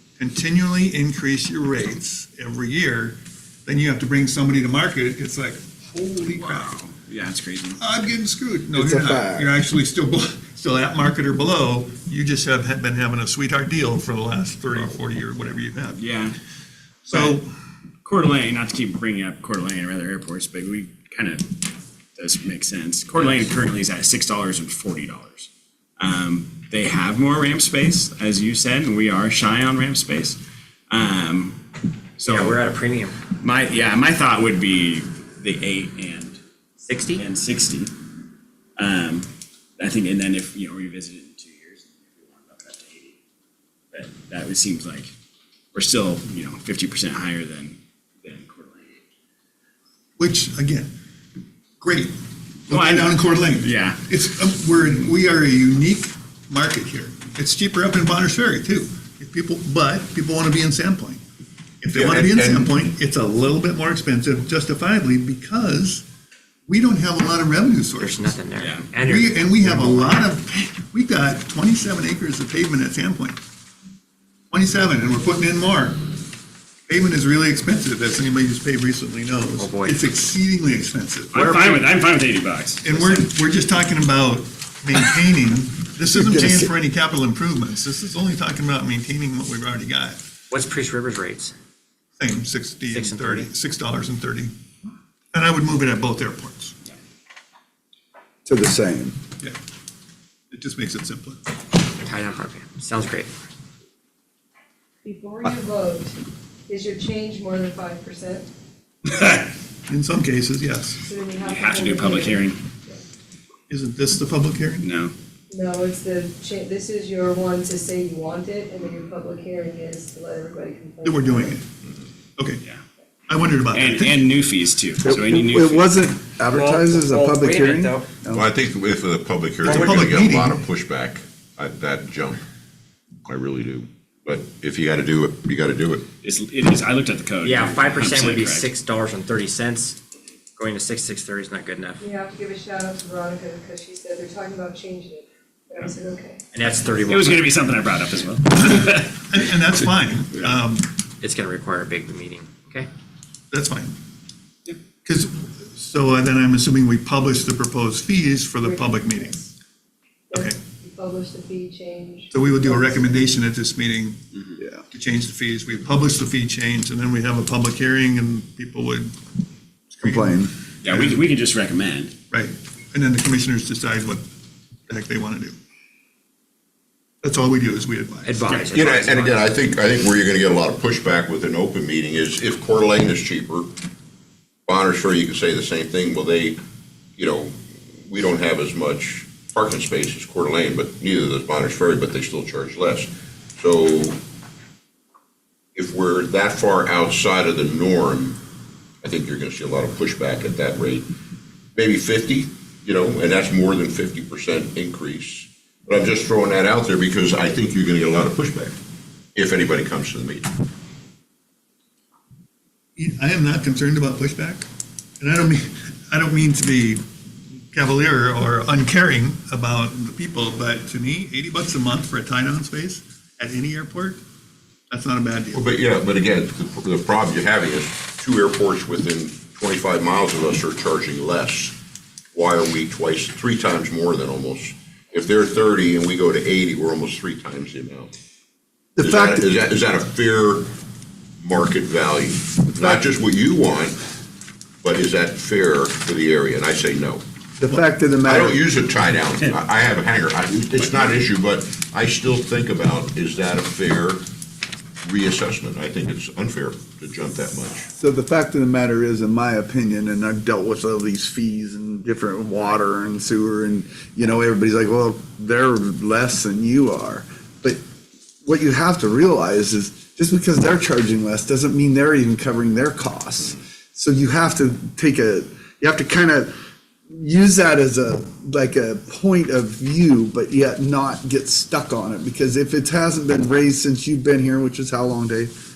continually increase your rates every year, then you have to bring somebody to market. It's like, holy crap, Yeah, it's crazy. I'm getting screwed. No, It's you're a not. fact. You're actually still, bel- still at market or below. You just have ha- been having a sweetheart deal for the last 30, 40 or whatever you have. Yeah. So, Coeur d'Alene, not to keep bringing up Coeur d'Alene or other airports, but we kind of, does make sense. Coeur d'Alene currently is at six dollars and forty dollars. Um, they have more ramp space, as you said, and we are shy on ramp space. Um, Yeah, we're so at a premium. my, yeah, my thought would be the eight and, Sixty? and sixty. Um, I think, and then if, you know, revisit it in two years, if we want to up it up to eighty. But that would seems like, we're still, you know, fifty percent higher than, than Coeur d'Alene. which again, great. Well, I Looking down in Coeur d'Alene. Yeah. It's, uh, we're, in- we are a unique market here. It's cheaper up in Bonner's Ferry too. If people, but people want to be in Sandpoint. If they Yeah, want to be in and- and- Sandpoint, it's a little bit more expensive justifiably because we don't have a lot of revenue There's sources. nothing there. Yeah. And We, you're- and we have a lot of, we got twenty-seven acres of pavement at Sandpoint. Twenty-seven, and we're putting in more. Pavement is really expensive, as anybody who's paved recently knows. Oh, boy. It's exceedingly expensive. I'm fine with, I'm fine with eighty bucks. And we're, we're just talking about maintaining, this isn't You're gonna paying sit- for any capital improvements, this is only talking about maintaining what we've already got. what's Priest River's rates? Same, sixty and Six and thirty, thirty. six dollars and thirty. And I would move it at both airports, to the same. yeah. It just makes it simpler. Tied on program. Sounds great. Before you vote, is your change more than five percent? In some cases, yes. You You have to do a public hearing. Isn't this the public hearing? No. No, it's the, cha- this is your one to say you want it, and then your public hearing is to let everybody complain. That we're doing it. Okay, Yeah. I wondered about And, that. and new fees too. So any It new. it fee- wasn't advertised as a Well, well, public wait a minute, hearing? though. Well, I think if the public hearing, It's a we're gonna public get a meeting. lot of pushback at that jump. I really do. But if you gotta do it, you gotta do it. It's, it is, I looked at the code. Yeah, five percent would be 100% correct. six dollars and thirty cents. Going to six, six thirty is not good enough. You have to give a shout out to Veronica, because she said they're talking about changing it. And I said, okay. And that's It was thirty-one. gonna be something I brought up as well. And, and that's fine, um, It's gonna require a big meeting, okay? that's fine. Because, so uh, then I'm assuming we publish the proposed fees for the public meeting. Yes. Okay. You publish the fee change. So we would do a recommendation at this meeting Yeah. to change the fees. We publish the fee change, and then we have a public hearing, and people would, Complain. Yeah, we, we can just recommend. right, and then the commissioners decide what the heck they want to do. That's all we do, is we advise. Advise. You know, advise, and again, advise. I think, I think where you're gonna get a lot of pushback with an open meeting is if Coeur d'Alene is cheaper, Bonner's Ferry, you can say the same thing, well, they, you know, we don't have as much parking space as Coeur d'Alene, but neither does Bonner's Ferry, but they still charge less. So if we're that far outside of the norm, I think you're gonna see a lot of pushback at that rate. Maybe fifty, you know, and that's more than fifty percent increase. But I'm just throwing that out there because I think you're gonna get a lot of pushback if anybody comes to the meeting. I am not concerned about pushback, and I don't mean, I don't mean to be cavalier or uncaring about the people, but to me, 80 bucks a month for a tie-down space at any airport, that's not a bad deal. Well, But, yeah, but again, the the problem you're having is two airports within 25 miles of us are charging less. Why are we twice, three times more than almost? If they're 30 and we go to 80, we're almost three times the amount. The Is that, fact, is that, is that a fair market value? Not just what you want, but is that fair for the area? And I say no. the fact of the I don't matter, use a tie down. I I have a hanger. I- It's not an issue, but I still think about, is that a fair reassessment? I think it's unfair to jump that much. so the fact of the matter is, in my opinion, and I've dealt with all these fees and different water and sewer and, you know, everybody's like, well, they're less than you are. But what you have to realize is just because they're charging less doesn't mean they're even covering their costs. So you have to take a, you have to kind of use that as a like a point of view, but yet not get stuck on it because if it hasn't been raised since you've been here, which is how long, Dave?